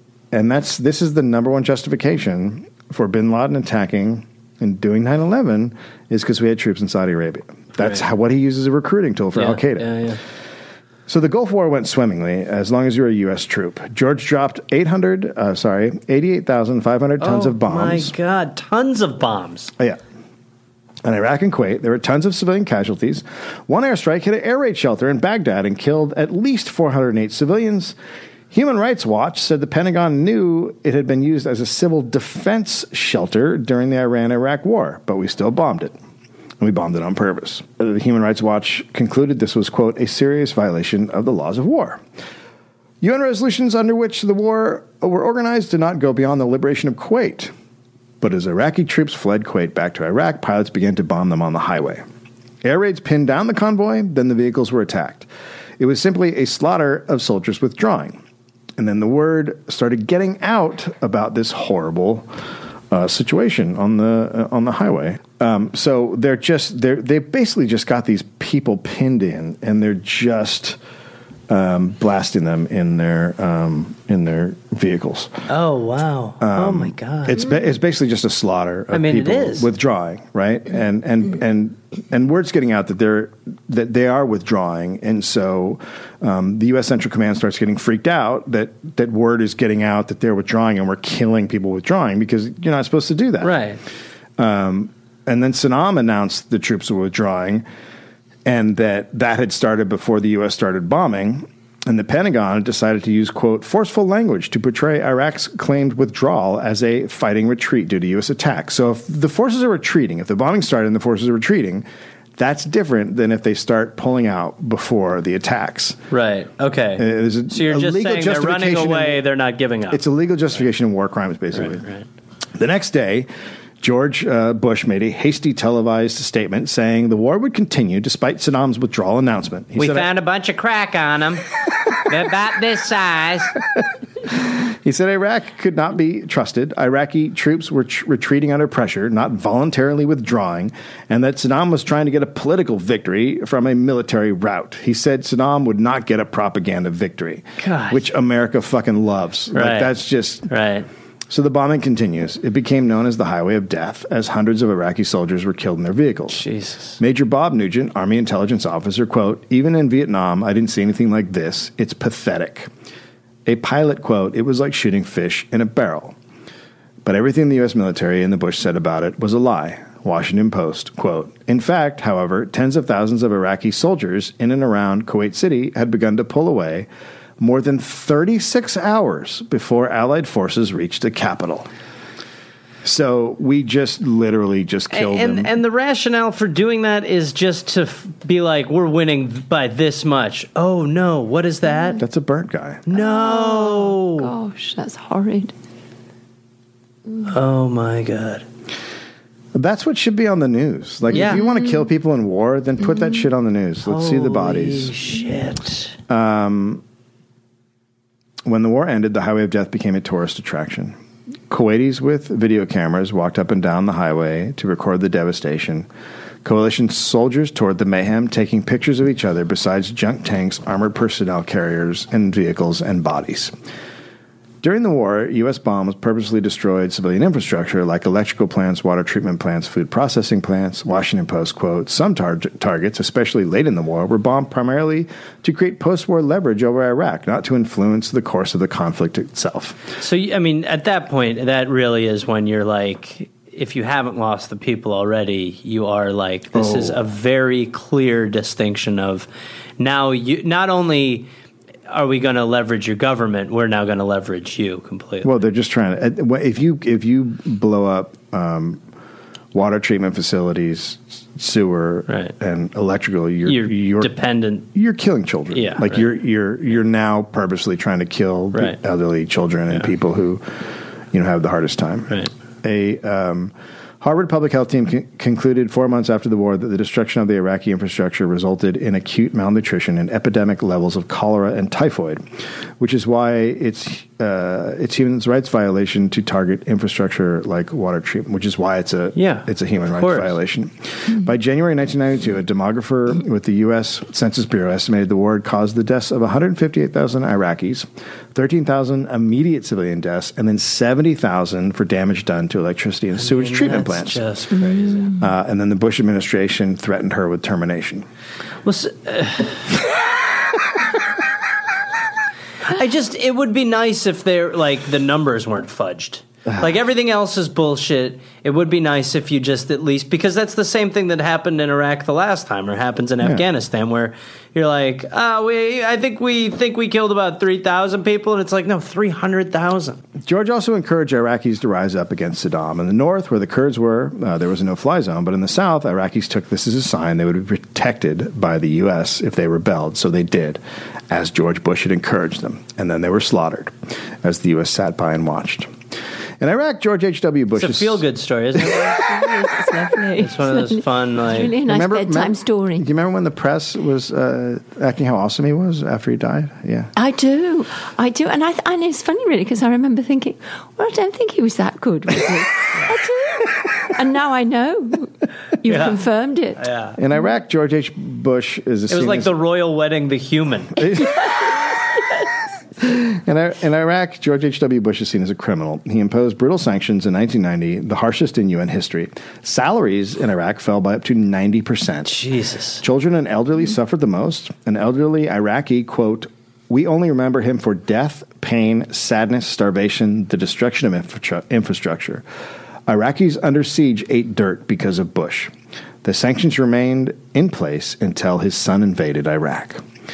and that's this is the number one justification for Bin Laden attacking and doing 9-11 is because we had troops in Saudi Arabia. That's Right. how, what he uses a recruiting tool for Yeah, Al Qaeda. Yeah, yeah. So the Gulf War went swimmingly as long as you were a U.S. troop. George dropped 800, uh, sorry, 88,500 tons oh, of bombs. My God, tons of bombs. Oh, yeah. In Iraq and Kuwait, there were tons of civilian casualties. One airstrike hit an air raid shelter in Baghdad and killed at least 408 civilians. Human Rights Watch said the Pentagon knew it had been used as a civil defense shelter during the Iran Iraq War, but we still bombed it. And we bombed it on purpose. Uh, The Human Rights Watch concluded this was, quote, a serious violation of the laws of war. UN resolutions under which the war were organized did not go beyond the liberation of Kuwait. But as Iraqi troops fled Kuwait back to Iraq, pilots began to bomb them on the highway. Air raids pinned down the convoy, then the vehicles were attacked. It was simply a slaughter of soldiers withdrawing. and then the word started getting out about this horrible uh, situation on the uh, on the highway. Um, so they're just they they basically just got these people pinned in, and they're just um, blasting them in their um, in their vehicles. Oh wow! oh my god! Um, It's ba- it's basically just a slaughter of I mean, it people is. Mm. withdrawing, right? And and and and word's getting out that they're that they are withdrawing, and so um, the U.S. Central Command starts getting freaked out that that word is getting out that they're withdrawing and we're killing people withdrawing because you're not supposed to do that, right. Um, and then Saddam announced the troops were withdrawing, and that that had started before the U.S. started bombing. And the Pentagon decided to use quote forceful language to portray Iraq's claimed withdrawal as a fighting retreat due to U.S. attack. So if the forces are retreating, if the bombing started and the forces are retreating, that's different than if they start pulling out before the attacks. Uh, Right. Okay. there's a- so you're a just legal saying they're running justification in- away. they're not giving up. It's a legal justification in war crimes, basically. right. The next day, George uh, Bush made a hasty televised statement saying the war would continue despite Saddam's withdrawal announcement. He we said, found a bunch of crack on them. They're about this size. He said Iraq could not be trusted. Iraqi troops were tr- retreating under pressure, not voluntarily withdrawing, and that Saddam was trying to get a political victory from a military rout. He said Saddam would not get a propaganda victory, God. which America fucking loves. Like, Right. that's just Right. So the bombing continues. It became known as the Highway of Death, as hundreds of Iraqi soldiers were killed in their vehicles. Jesus. Major Bob Nugent, Army intelligence officer, quote, even in Vietnam, I didn't see anything like this. It's pathetic. A pilot, quote, it was like shooting fish in a barrel. But everything the U.S. military and the Bush said about it was a lie. Washington Post, quote, in fact, however, tens of thousands of Iraqi soldiers in and around Kuwait City had begun to pull away more than 36 hours before Allied forces reached the capital. So we just literally just killed them. And and the rationale for doing that is just to f- be like, we're winning by this much. Oh no! What is that? That's a burnt guy. No! Gosh, that's horrid. Oh my god! That's what should be on the news. Like, Yeah. Mm-hmm. if you want to kill people in war, then put that shit on the news. Let's see the bodies. Holy Shit! When the war ended, the Highway of Death became a tourist attraction. Kuwaitis with video cameras walked up and down the highway to record the devastation. Coalition soldiers toured the mayhem, taking pictures of each other besides junk tanks, armored personnel carriers, and vehicles and bodies. During the war, U.S. bombs purposely destroyed civilian infrastructure like electrical plants, water treatment plants, food processing plants. Washington Post quote, some tar- targets, especially late in the war, were bombed primarily to create post-war leverage over Iraq, not to influence the course of the conflict itself. So you- I mean, at that point, that really is when you're like, if you haven't lost the people already, you are like, this is Oh. a very clear distinction of now. You not only are we going to leverage your government, we're now going to leverage you completely. Well, they're just trying to. If you if you blow up um, water treatment facilities, sewer, Right. and electrical, you're you're, you're, dependent. you're killing children. Yeah, like right. you're you're you're now purposely trying to kill the Right. elderly children and Yeah. people who you know have the hardest time. Right. A um, Harvard public health team con- concluded four months after the war that the destruction of the Iraqi infrastructure resulted in acute malnutrition and epidemic levels of cholera and typhoid, which is why it's uh, it's human rights violation to target infrastructure like water treatment, which is why it's a Yeah, it's a human of rights course. violation population. By January 1992, a demographer with the U.S. Census Bureau estimated the war had caused the deaths of 158,000 Iraqis, 13,000 immediate civilian deaths, and then 70,000 for damage done to electricity and sewage treatment That's plants. just crazy. Uh, and then the Bush administration threatened her with termination. Well, s- uh, I just it would be nice if they're like the numbers weren't fudged. Like everything else is bullshit. It would be nice if you just at least because that's the same thing that happened in Iraq the last time or happens in Afghanistan where you're like, "Ah, we I think we think we killed about 3,000 people." And it's like, "No, 300,000." George also encouraged Iraqis to rise up against Saddam. In the north, where the Kurds were, uh, there was a no fly zone, but in the south, Iraqis took this as a sign they would be protected by the U.S. if they rebelled, so they did, as George Bush had encouraged them. And then they were slaughtered, as the U.S. sat by and watched. In Iraq, George H.W. Bush. It's a is- feel good story, isn't it? it's lovely. It's one of those fun, It's really like. a nice Remember- bedtime remember- story. Do you remember when the press was uh, acting how awesome he was after he died? Yeah. I do, I do, and I th- and it's funny really because I remember thinking, well, I don't think he was that good. Was he? I do, and now I know. You've Yeah. confirmed it. Yeah. In Iraq, George H. Bush is. Uh-huh. It was like the royal wedding, the human. In, Ir- in Iraq, George H.W. Bush is seen as a criminal. He imposed brutal sanctions in 1990, the harshest in UN history. Salaries in Iraq fell by up to 90%. Jesus. Children and elderly suffered the most. An elderly Iraqi, quote, we only remember him for death, pain, sadness, starvation, the destruction of infra- infrastructure. Iraqis under siege ate dirt because of Bush. The sanctions remained in place until his son invaded Iraq.